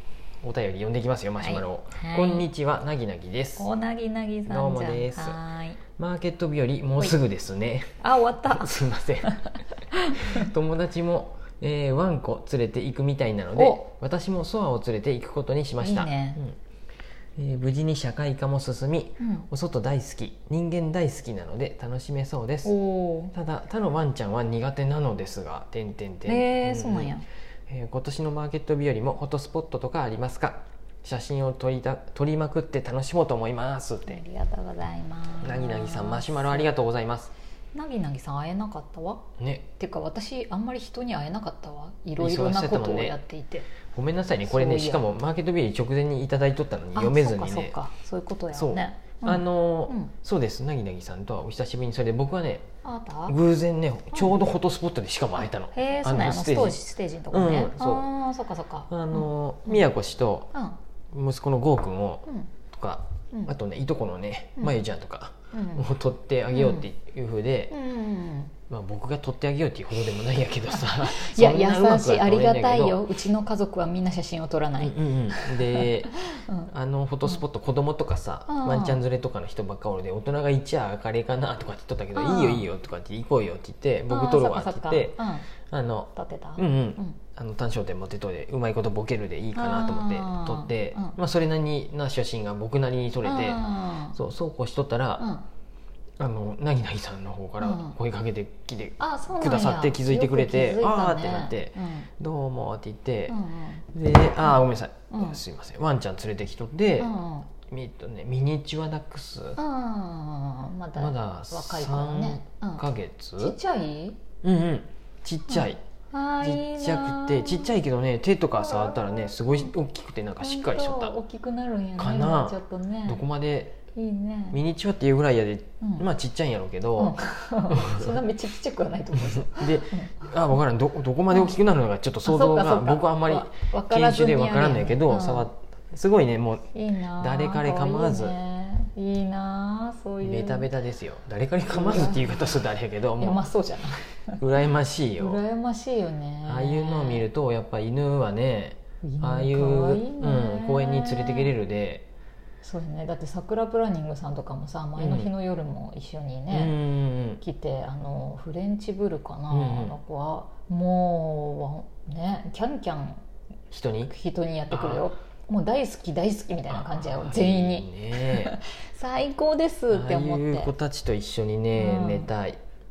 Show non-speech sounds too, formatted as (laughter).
お便り読んでいきますよマシュマロを、はいはいこんにちはなぎなぎですおなぎなぎさんじゃんどうもですはーいマーケット日和もうすぐですねあ終わ (laughs) ったすいません (laughs) 友達も、えー、ワンコ連れて行くみたいなのでお私もソアを連れて行くことにしましたいいねうんえー無事に社会科も進みうんお外大好き人間大好きなので楽しめそうですおーただ他のワンちゃんは苦手なのですが点点点えー、そうなんや、えー今年のマーケット日和もフォトスポットとかありますか写真を撮りた撮りまくって楽しもうと思いますっあてりがとうございますなぎなぎさんマシュマロありがとうございますなぎなぎさん会えなかったわねてか私あんまり人に会えなかったわいろいろなことをやっていてごめんなさいねこれねそういやしかもマーケット日和直前にいただいとったのにあ読めずにそうねかそうかそういうことやそうよねうんあのーうんそうですなぎなぎさんとはお久しぶりにそれで僕はねあなた偶然ねちょうどフォトスポットでしかも会えたの、へえそあうなんのやあのスステテーージジステージのとこね、うんそうああそっかそっかあのーうん宮古氏とうん息子のゴーくんをうんとか、うんあとねいとこのねうんまゆちゃんとかうんを撮ってあげようっていうふうで、うんうんまあ、僕が撮ってあげようっていうほどでもないんやけど (laughs) さいやそんなうま優くしいはあ撮りれながけどたいようちの家族はみんな写真を撮らうなんい、うんうん (laughs) でうんあのフォトスポット子供とかさうんワンちゃん連れとかの人ばっかおるで大人が「一夜明れかな」とかって言っとったけど「うんいいよいいよ」とかって「行こうよ」って言って「僕撮るわ」あーってそっ言かっそっかてうんあの撮ってたうんううんんあの単焦点持ってとでうまいことボケるでいいかなと思って撮ってうんまあそれなりな写真が僕なりに撮れてあーそうそうこうしとったうんらああのなぎなぎさんの方からうん声かけてきてーそうなんくださって気づいてくれてああーってなって「どうも」って言ってうんうんでああごめんなさい、うんすいませんワンちゃん連れてきとって、うんうんみえっとね、ミニチュアダックス、あーまだまだ若いから3ね、うんヶ月、ちっちゃいうんうんちっちゃい、あーいいちっちゃくてちっちゃいゃいけどね手とか触ったらねすごい大きくてなんかしっかりしとった大どきくなるんやねかなちょっとねこまでいいねミニチュアっていうぐらいやで、うんまあちっちゃいんやろうけうんど、そん (laughs) なめっちゃちっちゃくはないと思う (laughs) でよあ分からんどどこまで大きくなるのかちょっと想像あそがうかそうか僕はあんまりわわから研ず修にでやる分やんからんのやけど、うん触っすごいねもういいなあ誰彼構わず可愛いねいいなあそういうベタベタですよ誰かにかまずって言い方するとあれやけどいやもまあそうじゃないう羨ましいよ羨ましいよねああいうのを見るとやっぱ犬はね犬ああいう可愛いねうん、公園に連れてけれるで、そうよねだって桜プランニングさんとかもさ前の日の夜も一緒にうんね、来てあのフレンチブルかな、うんうんあの子はもうねキャンキャン人に人にやってくるよもう大好き大好きみたいな感じだよあ全員にいい (laughs) ね最高ですあってあ思いう子ったちと一緒にね、うん寝たいて